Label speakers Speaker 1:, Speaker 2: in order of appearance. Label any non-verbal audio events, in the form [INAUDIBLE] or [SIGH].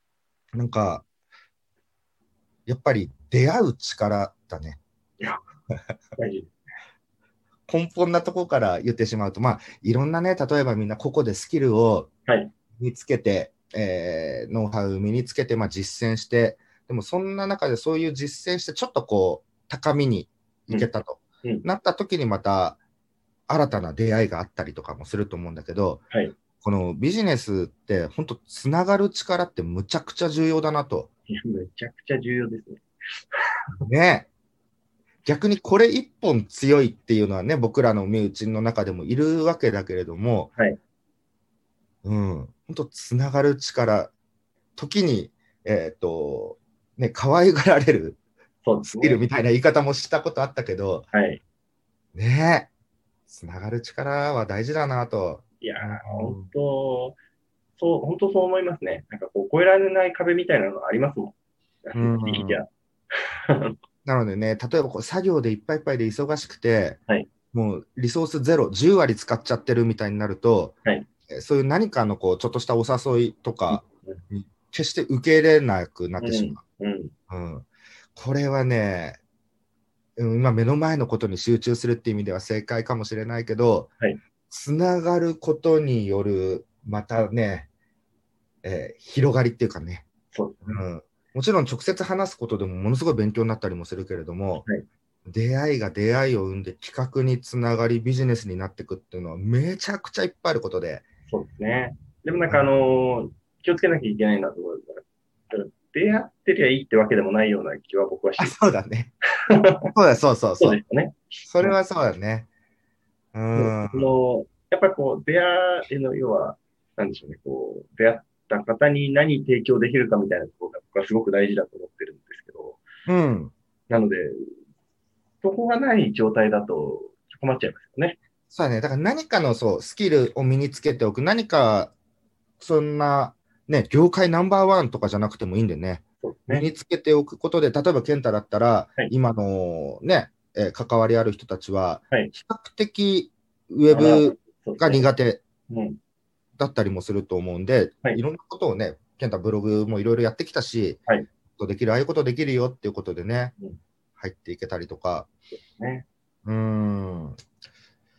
Speaker 1: なんか、やっぱり出会う力だね。
Speaker 2: 大事。
Speaker 1: 根本なとこから言ってしまうと、まあ、いろんなね、例えばみんな個々でスキルを
Speaker 2: はい
Speaker 1: 身につけて、えーノウハウ身につけて、まあ、実践して、でもそんな中でそういう実践して、ちょっとこう、高みに行けたと、
Speaker 2: うんうん
Speaker 1: なった時にまた、新たな出会いがあったりとかもすると思うんだけど、
Speaker 2: はい
Speaker 1: このビジネスって、本当つながる力ってむちゃくちゃ重要だなと。
Speaker 2: いやめちゃくちゃ重要ですね。
Speaker 1: ね逆にこれ一本強いっていうのはね、僕らの身内の中でもいるわけだけれども、
Speaker 2: はい
Speaker 1: うん、本当つながる力、時に、えっ、と、ね、可愛がられる
Speaker 2: そうです
Speaker 1: スキル
Speaker 2: ね。
Speaker 1: みたいな言い方もしたことあったけど、
Speaker 2: はい。
Speaker 1: ねつながる力は大事だなと。
Speaker 2: いやー、
Speaker 1: うん
Speaker 2: 本当、そう、本当そう思いますね。なんかこう、越えられない壁みたいなのありますも
Speaker 1: うん
Speaker 2: ん。生きては。
Speaker 1: なのでね、例えばこう作業でいっぱいいっぱいで忙しくて、
Speaker 2: はい
Speaker 1: もうリソースゼロ、10割使っちゃってるみたいになると、
Speaker 2: はい
Speaker 1: えーそういう何かのこうちょっとしたお誘いとか、決して受け入れなくなってしま
Speaker 2: うん。
Speaker 1: う。うんこれはね、うん今目の前のことに集中するっていう意味では正解かもしれないけど、
Speaker 2: はい
Speaker 1: つながることによる、またね、えー広がりっていうかね、
Speaker 2: そうです
Speaker 1: う
Speaker 2: ね。
Speaker 1: んもちろん直接話すことでもものすごい勉強になったりもするけれども、
Speaker 2: はい
Speaker 1: 出会いが出会いを生んで企画につながりビジネスになっていくっていうのはめちゃくちゃいっぱいあることで、
Speaker 2: そうですね。でもなんかあのー気をつけなきゃいけないなと思うから、出会ってりゃいいってわけでもないような気は僕はして
Speaker 1: あ
Speaker 2: る
Speaker 1: そうだね [LAUGHS] そうだそうそ
Speaker 2: そ
Speaker 1: うそうう
Speaker 2: ですよね。
Speaker 1: それはそうだねうん
Speaker 2: そのやっぱりこう、出会いの、要は、なんでしょうね、こう、出会った方に何提供できるかみたいなところが僕はすごく大事だと思ってるんですけど、
Speaker 1: うん
Speaker 2: なので、そこがない状態だと困っちゃいますよね。
Speaker 1: そうだねだから何かのそうスキルを身につけておく何かそんなね業界ナンバーワンとかじゃなくてもいいんでね、
Speaker 2: そうで
Speaker 1: 身
Speaker 2: すね。
Speaker 1: につけておくことで、例えば健太だったら、
Speaker 2: はい
Speaker 1: 今のね、えー関わりある人たちは、
Speaker 2: はい
Speaker 1: 比較的ウェブ
Speaker 2: そうで
Speaker 1: が
Speaker 2: すね。
Speaker 1: 苦手
Speaker 2: うん。
Speaker 1: だったりもすると思うんで、
Speaker 2: はい
Speaker 1: い、ろんなことをね、健太ブログもいろいろやってきたし、
Speaker 2: はい
Speaker 1: ことできる、ああいうことできるよっていうことでね、
Speaker 2: うん
Speaker 1: 入っていけたりとか。
Speaker 2: ね
Speaker 1: うーん。